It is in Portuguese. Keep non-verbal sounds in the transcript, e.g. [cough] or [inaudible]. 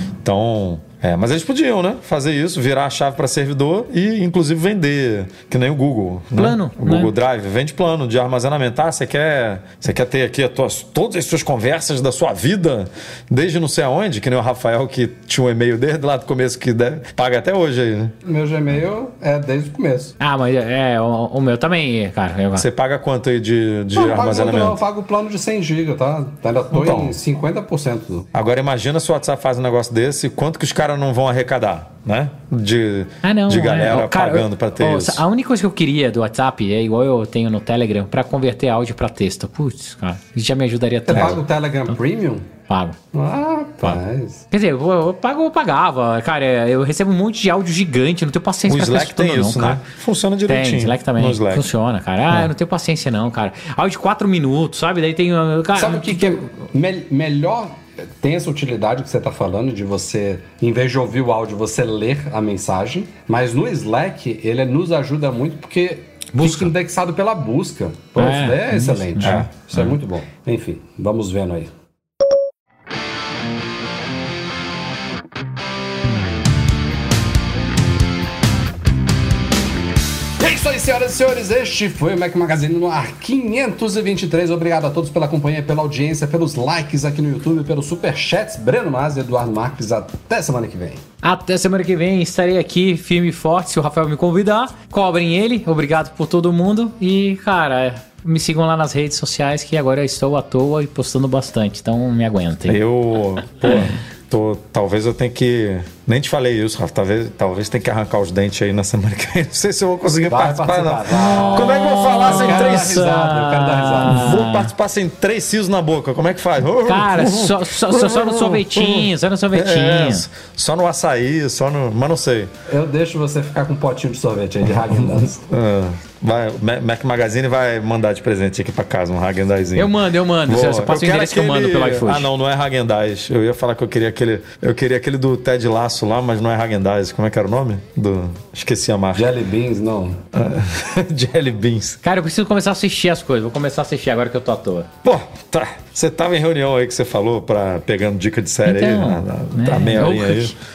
Então. É, mas eles podiam, né? Fazer isso, virar a chave para servidor e, inclusive, vender, que nem o Google. né? Plano, O Google né? Drive vende plano de armazenamento. Ah, você quer, você quer ter aqui tuas- todas as suas conversas da sua vida, desde não sei aonde, que nem o Rafael que tinha um e-mail desde lá do começo que deve, paga até hoje aí, né? Meu Gmail é desde o começo. Ah, mas é, o, o meu também, cara. Eu- Você paga quanto aí de, de Não, eu pago, armazenamento? eu pago o plano de 100 GB, tá? Ainda tô Então. em 50%. do- Agora imagina se o WhatsApp faz um negócio desse, quanto que os caras não vão arrecadar, né? De, Ah, não. de é. galera Ó, cara, pagando pra ter ó, isso. A única coisa que eu queria do WhatsApp é igual eu tenho no Telegram, pra converter áudio pra texto. Putz, cara, isso já me ajudaria Você tanto. paga o Telegram Premium? Pago. Ah, rapaz. Quer dizer, eu, eu pago, eu pagava. Cara, eu recebo um monte de áudio gigante, eu não tenho paciência O pra Slack tem escutando, isso, não, né? cara. Funciona Tem, direitinho. Slack também. Slack. Funciona, cara. Ah, eu não tenho paciência, não, cara. Áudio de 4 minutos, sabe? Daí tem. uh, Cara, Sabe o que, que é me- melhor? Tem essa utilidade que você está falando de você, em vez de ouvir o áudio, você ler a mensagem. Mas no Slack, ele nos ajuda muito porque Busca. fica indexado pela busca. Pô, É, é isso, excelente. é. Isso é muito bom. Enfim, vamos vendo aí. Senhoras e senhores. Este foi o Mac Magazine no ar 523. Obrigado a todos pela companhia, pela audiência, pelos likes aqui no YouTube, pelos superchats. Breno Mas e Eduardo Marques. Até semana que vem. Até semana que vem estarei aqui firme e forte se o Rafael me convidar. Cobrem ele. Obrigado por todo mundo. E, cara, me sigam lá nas redes sociais que agora eu estou à toa e postando bastante. Então me aguentem. Eu, pô, [laughs] tô, talvez eu tenha que. Nem te falei isso, Rafa. Talvez, talvez tenha que arrancar os dentes aí na semana que vem. [laughs] Não sei se eu vou conseguir Vai participar, participar, não. vai. Como é que eu vou falar Eu sem quero dar três. risada, eu quero dar risada. Vou participar sem três cios na boca. Como é que faz? Cara, [laughs] só, só, só, só no sorvetinho, só no sorvetinho. É, só no açaí, só no. Mas não sei. Eu deixo você ficar com um potinho de sorvete aí de Häagen-Dazs. [laughs] Vai, Ma- Mac Magazine vai mandar de presente aqui pra casa um Hagendazinho. Eu mando, eu mando. Vou. Você passa o quero endereço que eu mando pelo iFood. Ah, não, não é Hagendaz. Eu ia falar que eu queria aquele. Eu queria aquele do Ted Laço lá, mas não é Hagendaz. Como é que era o nome? Do... Esqueci a marca. Jelly Beans, não. [laughs] Jelly Beans. Cara, eu preciso começar a assistir as coisas. Vou começar a assistir agora que eu tô à toa. Pô, tá. Você tava em reunião aí que você falou pra pegando dica de série aí, Então, na, na, né, tá meia eu- horinha aí.